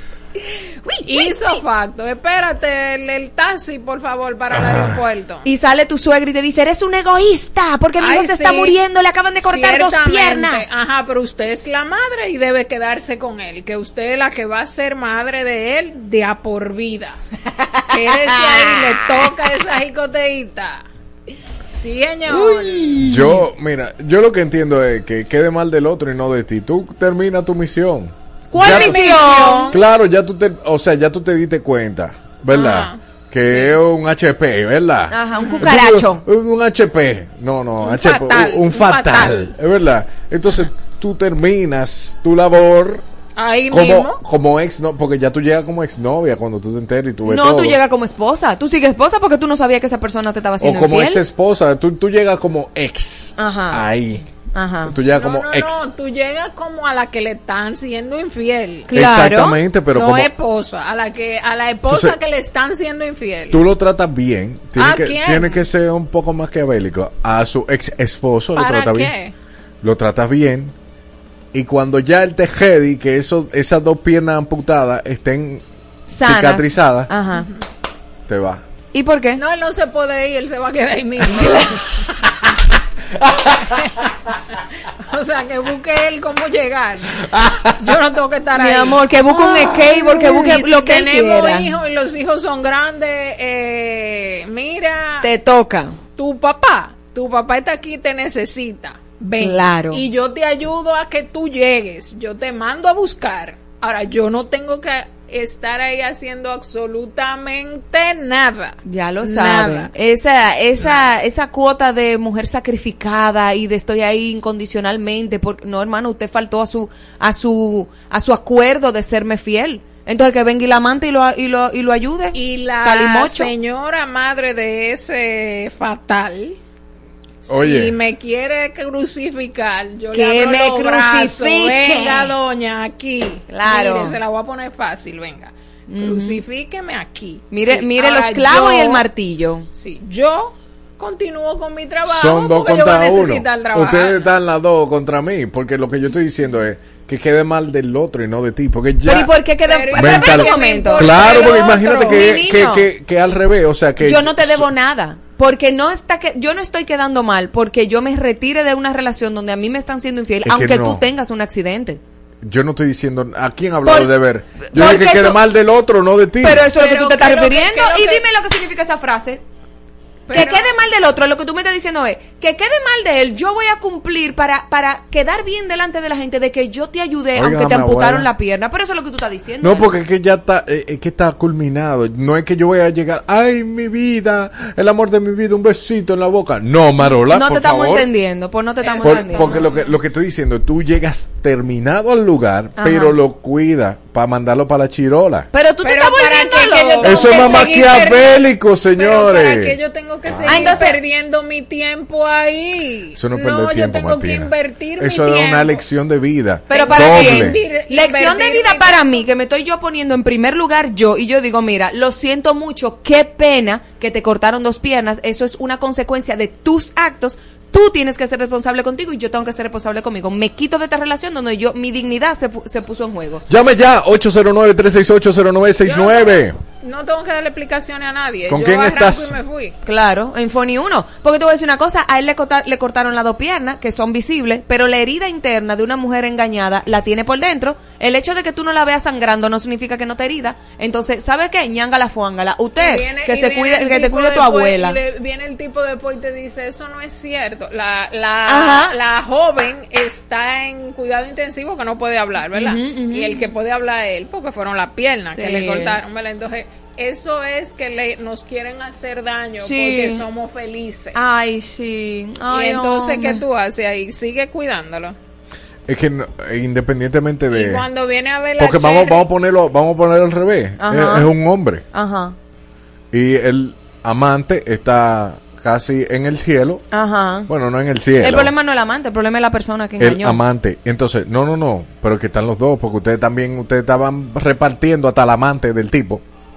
Hizo facto. Espérate el, el taxi, por favor, para el aeropuerto. Y sale tu suegra y te dice, eres un egoísta, porque mi hijo Ay, se está muriendo, le acaban de cortar dos piernas. Ajá, pero usted es la madre y debe quedarse con él. Que usted es la que va a ser madre de él de a por vida. Quédese ahí, le toca esa jicoteíta. Sí, señor. Yo, mira, yo lo que entiendo es que quede mal del otro y no de ti. Tú termina tu misión. ¿Cuál misión? Claro, ya tú te, o sea, ya tú te diste cuenta, ¿verdad? Que es un HP, ¿verdad? Ajá, un cucaracho. Un, un HP. No, no, Un HP, fatal, un, fatal, es verdad. Entonces, tú terminas tu labor Ahí como, mismo. como ex, no, porque ya tú llegas como exnovia cuando tú te enteras y tú ves No, todo. tú llegas como esposa. Tú sigues esposa porque tú no sabías que esa persona te estaba o haciendo como infiel. ex esposa, tú, tú llegas como ex. Ajá. Ahí. Ajá. Tú llegas como No, ex. no, tú llegas como a la que le están siendo infiel. Exactamente, pero no como esposa, a la que a la esposa Entonces, que le están siendo infiel. tú lo tratas bien, tiene ¿A que, quién? tiene que ser un poco maquiavélico. A su ex esposo lo ¿Para trata qué? bien. Lo tratas bien. Y cuando ya él te jedi que eso, esas dos piernas amputadas estén Sanas. cicatrizadas, Ajá. te va. ¿Y por qué? No, él no se puede ir, él se va a quedar ahí mismo. o sea, que busque él cómo llegar. Yo no tengo que estar Mi ahí. amor, que busque un skateboard, que busque Y si lo que tenemos quiera. hijos y los hijos son grandes, eh, mira, Te toca. tu papá, tu papá está aquí, te necesita. Ven. Claro. Y yo te ayudo a que tú llegues. Yo te mando a buscar. Ahora, yo no tengo que estar ahí haciendo absolutamente nada. Ya lo Nada. sabe. Esa, esa, esa cuota de mujer sacrificada y de estoy ahí incondicionalmente, porque no, hermano, usted faltó a su, a su, a su acuerdo de serme fiel. Entonces que venga y la amante y lo, y lo, y lo ayude. Y la Calimocho. señora madre de ese fatal, Oye. si me quiere crucificar, yo Que le abro me los brazos. crucifique. Venga, doña, aquí. Claro. Mire, se la voy a poner fácil, venga. Crucifíqueme aquí. Mire, Sí, mire los clavos y el martillo. Sí, yo continúo con mi trabajo Son dos porque yo voy a contra uno. Ustedes están las dos contra mí, porque lo que yo estoy diciendo es que quede mal del otro y no de ti, porque ya... Pero ¿y por qué queda? Mental- un momento. Claro, porque imagínate que, que, que al revés, o sea que... Yo no te debo nada. Porque no está que yo no estoy quedando mal porque yo me retire de una relación donde a mí me están siendo infiel, Es aunque no. tú tengas un accidente. Yo no estoy diciendo... ¿A quién ha hablado Por- de deber? Yo dije que tú- mal del otro, no de ti. Pero eso es lo que Pero tú te estás ¿qué es lo que- refiriendo. y que- dime lo que significa esa frase. Pero- que quede mal del otro, lo que tú me estás diciendo es que quede mal de él, yo voy a cumplir para, para quedar bien delante de la gente de que yo te ayudé Oigan aunque te amputaron abuela. la pierna. Pero eso es lo que tú estás diciendo. No, porque es que ya está, eh, es que está culminado. No es que yo voy a llegar, ay, mi vida, el amor de mi vida, un besito en la boca. No, Marola, no por te estamos favor. entendiendo, pues no te estamos Por- entendiendo. porque lo que, lo que estoy diciendo, tú llegas terminado al lugar, Ajá. pero lo cuida para mandarlo para la chirola. Pero tú te estás Eso es más seguir maquiavélico, Pero señores. ¿para qué yo tengo que seguir Ah, entonces- perdiendo mi tiempo ahí? Eso no es perder yo tiempo, tengo Martina. que invertir Eso mi es una tiempo. lección de vida. Pero para? Invir- Lección de vida mi para mí, que me estoy yo poniendo en primer lugar yo, y yo digo, mira, lo siento mucho, qué pena que te cortaron dos piernas, eso es una consecuencia de tus actos, tú tienes que ser responsable contigo y yo tengo que ser responsable conmigo. Me quito de esta relación donde yo, mi dignidad se, pu- se puso en juego. Llame ya, 809-368-0969. No tengo que darle explicaciones a nadie. ¿Con Yo quién arranco estás? y me fui. Claro, en Foni 1. Porque te voy a decir una cosa, a él le, corta- le cortaron las dos piernas, que son visibles, pero la herida interna de una mujer engañada la tiene por dentro. El hecho de que tú no la veas sangrando no significa que no te herida. Entonces, ¿sabe qué? ñángala, fuángala. Usted, viene- que se cuide, que te cuide tu abuela. y de- viene el tipo después y te dice, eso no es cierto. La, la, joven está en cuidado intensivo que no puede hablar, ¿verdad? Y el que puede hablar es él, porque fueron las piernas que le cortaron, ¿verdad? Entonces, eso es que le, nos quieren hacer daño Sí. porque somos felices. Ay, sí. Ay, y entonces, hombre. ¿qué tú haces ahí? Sigue cuidándolo. Es que no- independientemente Y de... cuando viene a ver la Porque vamos, Cherry- vamos a ponerlo, vamos a ponerlo al revés. Ajá. Es, es un hombre. Ajá, Y el amante está casi en el cielo. ajá. Bueno, no en el cielo. El problema no es el amante, el problema es la persona que el engañó. amante. Entonces, no, no, no. Pero que están los dos. Porque ustedes también, ustedes estaban repartiendo hasta el amante del tipo.